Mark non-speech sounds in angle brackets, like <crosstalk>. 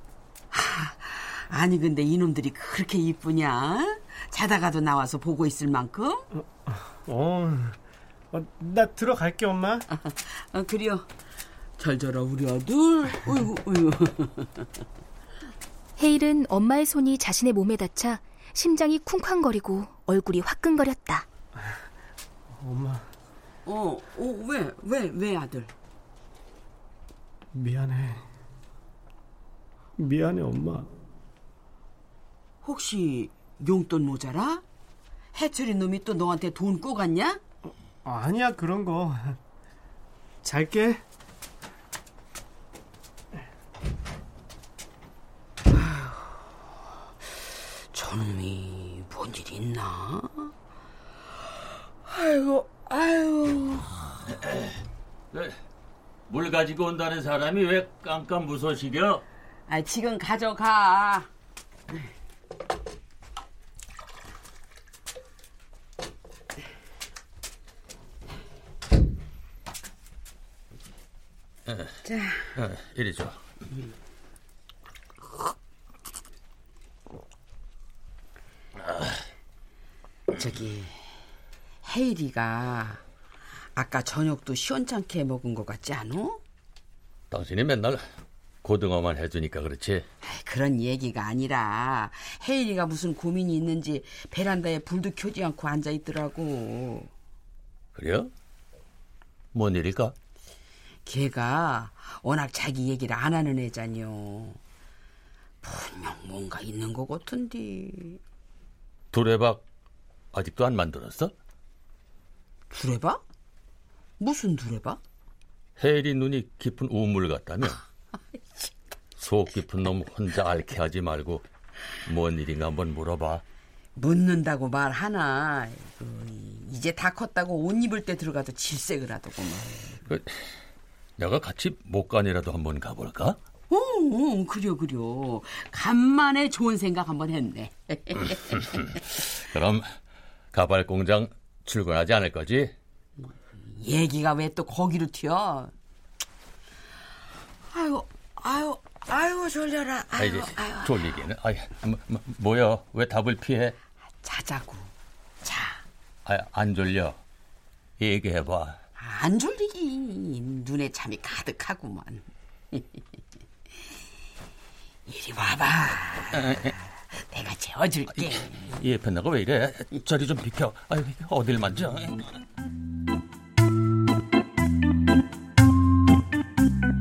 하, 아니 근데 이놈들이 그렇게 이쁘냐? 자다가도 나와서 보고 있을 만큼? 어, 어, 어 나 들어갈게 엄마. 아, 아 그래요. 잘 자라 우리 아들. 어이구, 어이구. <laughs> 헤일은 엄마의 손이 자신의 몸에 닿자 심장이 쿵쾅거리고 얼굴이 화끈거렸다. 엄마. 어, 어, 왜, 왜, 왜 아들? 미안해. 미안해 엄마. 혹시 용돈 모자라? 해철이 놈이 또 너한테 돈 꼬갔냐? 아니야 그런 거. 잘게. 저놈이 뭔 일 있나? 아이고, 아이고. 물 가지고 온다는 사람이 왜 깜깜 무소식이야? 아, 지금 가져가. 자, 어, 이리 줘. 저기 헤이리가 아까 저녁도 시원찮게 먹은 것 같지 않어? 당신이 맨날 고등어만 해주니까 그렇지. 그런 얘기가 아니라 헤이리가 무슨 고민이 있는지 베란다에 불도 켜지 않고 앉아 있더라고. 그래요? 뭔 일일까? 걔가 워낙 자기 얘기를 안 하는 애잖요. 분명 뭔가 있는 것 같은데. 두레박 아직도 안 만들었어? 두레박? 무슨 두레박? 해리 눈이 깊은 우물 같다며. <laughs> 속 깊은 놈 혼자 앓게 하지 말고 뭔 일인가 한번 물어봐. 묻는다고 말하나. 아이고, 이제 다 컸다고 옷 입을 때 들어가도 질색을 하더구만. 그, 내가 같이 목간이라도 한번 가볼까? 오, 오, 그려 그려. 간만에 좋은 생각 한번 했네. <laughs> 그럼 가발 공장 출근하지 않을 거지? 얘기가 왜 또 거기로 튀어? 아유, 아유, 아유 졸려라. 아, 아유, 이제 아유. 졸리기는. 아이, 뭐, 뭐, 뭐 야? 왜 답을 피해? 자자고. 자, 아, 안 졸려. 얘기해봐. 안 졸리기. 눈에 잠이 가득하구만. <laughs> 이리 와봐. 내가 재워줄게. 이 옆에 나가 왜 이래? 저리 좀 비켜. 아유, 어딜 만져?